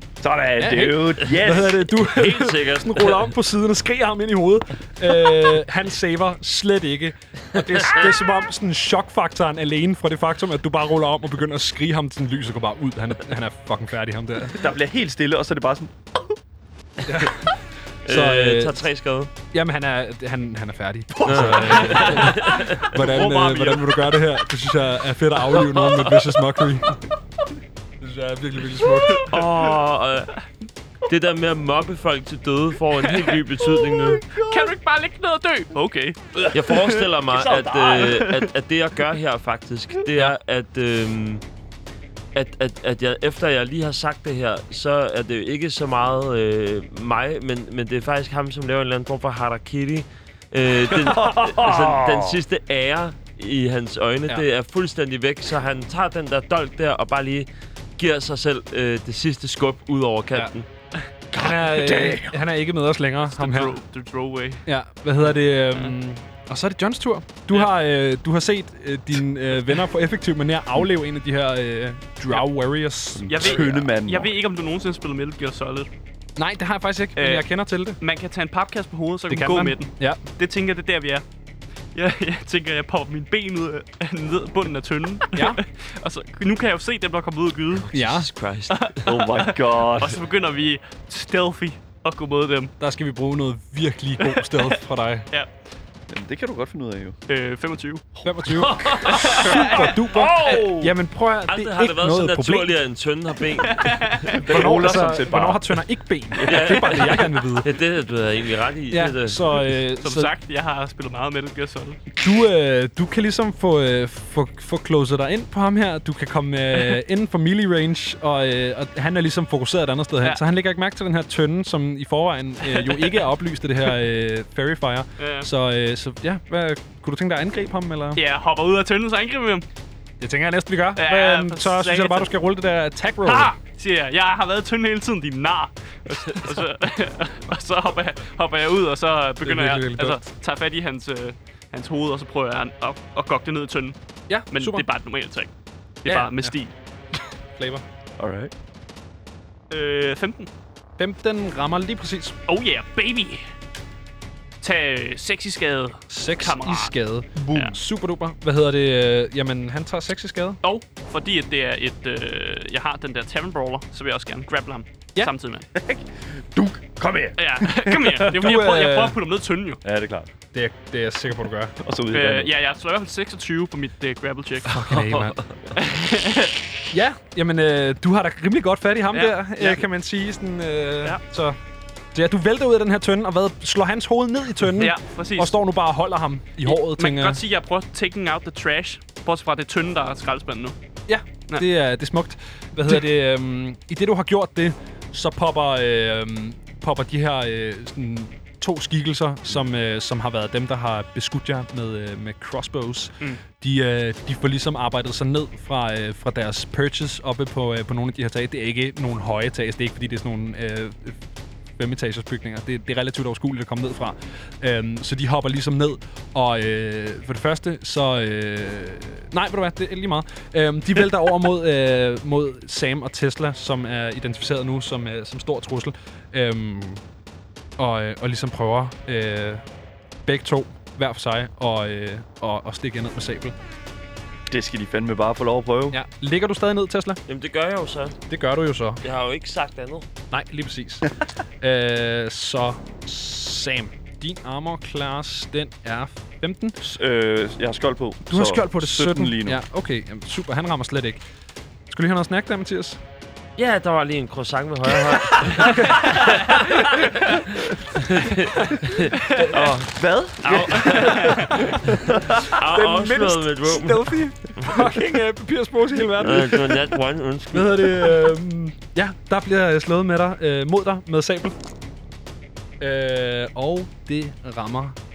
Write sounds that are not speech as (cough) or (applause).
Sådan, (laughs) dude. Hvad hedder Yes. det? Du (laughs) Helt sikkert. den ruller om på siden og skriger ham ind i hovedet. Øh, han saver slet ikke. Og det, er- det er som om sådan chokfaktoren alene fra det faktum, at du bare ruller om og begynder at skrige ham til lyset går bare ud. Han er, han er fucking færdig, ham der. Der bliver helt stille, og så er det bare sådan... Så øh, øh, tager tre skade. Jamen, han er, han, han er (laughs) færdig. Så, øh, hvordan, øh, hvordan vil du gøre det her? Det synes jeg er fedt at (laughs) aflive nogen med vicious mockery. Det synes jeg er virkelig, virkelig smukt. Og øh, det der med at mobbe folk til døde får en helt ny betydning nu. Kan du ikke bare ligge ned og dø? Okay. Jeg forestiller mig, at, øh, at, at det, jeg gør her faktisk, det er, at, øh, at, at, at jeg, efter jeg lige har sagt det her, så er det jo ikke så meget øh, mig, men, men det er faktisk ham, som laver en eller anden form for harakiri. Øh, den, altså, den sidste ære i hans øjne, ja. det er fuldstændig væk, så han tager den der dolk der og bare lige giver sig selv øh, det sidste skub ud over kanten. Han er, øh, han er ikke med os længere, ham her. Throw, the throwaway. Ja, hvad hedder det? Øhm, Og så er det Johns tur. Du, har, øh, du har set øh, dine øh, venner på effektiv manier afleve en af de her øh, Drow Warriors. Jeg Tynde mand. ved, jeg ved ikke, om du nogensinde har spillet Metal Gear Solid. Nej, det har jeg faktisk ikke, men Øh, jeg kender til det. Man kan tage en papkasse på hovedet, så kan Det man kan gå man. med den. Ja. Det tænker jeg, det er der, vi er. Jeg, jeg tænker, jeg popper mine ben ud af ned, bunden af tønden. Ja. (laughs) og så, nu kan jeg jo se dem, der kommer ud af gyde. Ja, Jesus (laughs) Christ. Oh my (laughs) god. Og så begynder vi stealthy at gå mod dem. der skal vi bruge noget virkelig god (laughs) stealth fra dig. Jamen, det kan du godt finde ud af, jo. Øh, 25. 25. Super duper. Oh! Jamen prøv at høre, det Aldrig er har det ikke været så noget problem. naturligt, at en tønde har ben. Hvornår, ruller sådan altså, set bare. hvornår har tønder ikke ben? Det er bare (laughs) det, jeg gerne vil vide. Ja, det er du da egentlig ret i. det, er Ja, det. så, øh, Som så sagt, jeg har spillet meget Metal Gear Solid. Du, øh, du kan ligesom få, øh, få, få closet dig ind på ham her. Du kan komme øh, inden for melee range, og, øh, og han er ligesom fokuseret et andet sted hen. Ja. Ja. Så han lægger ikke mærke til den her tønde, som i forvejen øh, jo ikke er oplyst af det her øh, fairy fire. Ja. Så, øh, så ja, hvad, kunne du tænke dig at angribe ham? Eller? Ja. Jeg hopper ud af tønden, så angriber vi dem. Det tænker jeg næsten, vi gør. Ja, Ja, for Men, så synes jeg bare, satan. du skal rulle det der attack roll. Ha! siger jeg. Jeg har været i tynd hele tiden, din nar. Og så, og så, (laughs) og så hopper, jeg, hopper jeg ud, og så begynder virkelig, jeg... virkelig altså, tager fat i hans, øh, hans hoved, og så prøver jeg at, at, at gokke det ned i tynden. Ja, Men super. det er bare et normalt ting. Det er Ja, bare med ja. stil. flavor. Alright. Øh, 15. 15 rammer lige præcis Oh yeah, baby! Tag øh, 6 i skade. 6 Kammerat. i skade. Boom. Ja. Super duper. Hvad hedder det? Øh, jamen, han tager 6 i skade. Og fordi at det er et... Øh, jeg har den der Tavern Brawler, så vil jeg også gerne grapple ham. Ja. Samtidig med. (laughs) Du, kom her. Ja, (laughs) kom her. (laughs) Det er fordi, jeg prøver, jeg øh, prøver at putte ham ned i tynden jo. Ja, det er klart. Det er, det er jeg sikker på, du (laughs) gør. Og så ud i Øh, vandet. ja, jeg slår i hvert fald 26 på mit øh, grapple check. Okay, (laughs) mand. ja, jamen, øh, du har da rimelig godt fat i ham Ja, ja, der, ja. øh, kan man sige. Sådan, øh, Ja. ja. Så ja, du vælter ud af den her tønde, og hvad, slår hans hoved ned i tønden, Ja, præcis. og står nu bare og holder ham i håret, Man tænker jeg. kan godt sige, at jeg prøver taking out the trash. Bortset fra det tynde, der er skraldespanden nu. Ja, Ja. det er, det er smukt. Hvad hedder det? Øhm, I det, du har gjort det, så popper, øhm, popper de her øh, sådan, to skikkelser, som, øh, som har været dem, der har beskudt jer med, øh, med crossbows. Mm. De, øh, de får ligesom arbejdet sig ned fra, øh, fra deres purchase oppe på, øh, på nogle af de her tag. Det er ikke nogle høje tag, det er ikke fordi, det er sådan nogle øh, femetages bygninger. Det, det er relativt overskueligt at komme ned fra. Øhm, så de hopper ligesom ned, og øh, for det første, så... Øh, nej, ved du hvad, det er lige meget. Øhm, de vælter over mod, øh, mod Sam og Tesla, som er identificeret nu som, øh, som stor trussel. Øhm, og, øh, og ligesom prøver øh, begge to, hver for sig, og, øh, og, og stikke jer ned med sabel. Det skal de fandme bare få lov at prøve. Ja. Ligger du stadig ned, Tesla? Jamen, det gør jeg jo så. Det gør du jo så. Jeg har jo ikke sagt andet. Nej, lige præcis. øh, så Sam, din armor class, den er 15. S- Øh, jeg har skjold på. Du har så skjold på det 17. 17 lige nu. Ja, okay. Jamen, super, han rammer slet ikke. Skal du lige have noget snack der, Mathias? Ja, der var lige en croissant med højre (laughs) hånd. Hvad? (laughs) Og afslået med et våben. Stealthy fucking uh, papirspose i hele verden. Øh, det var nat one, undskyld. Hvad hedder det? Øh, ja, der bliver jeg slået med dig, øh, mod dig med sabel. Øh, og det rammer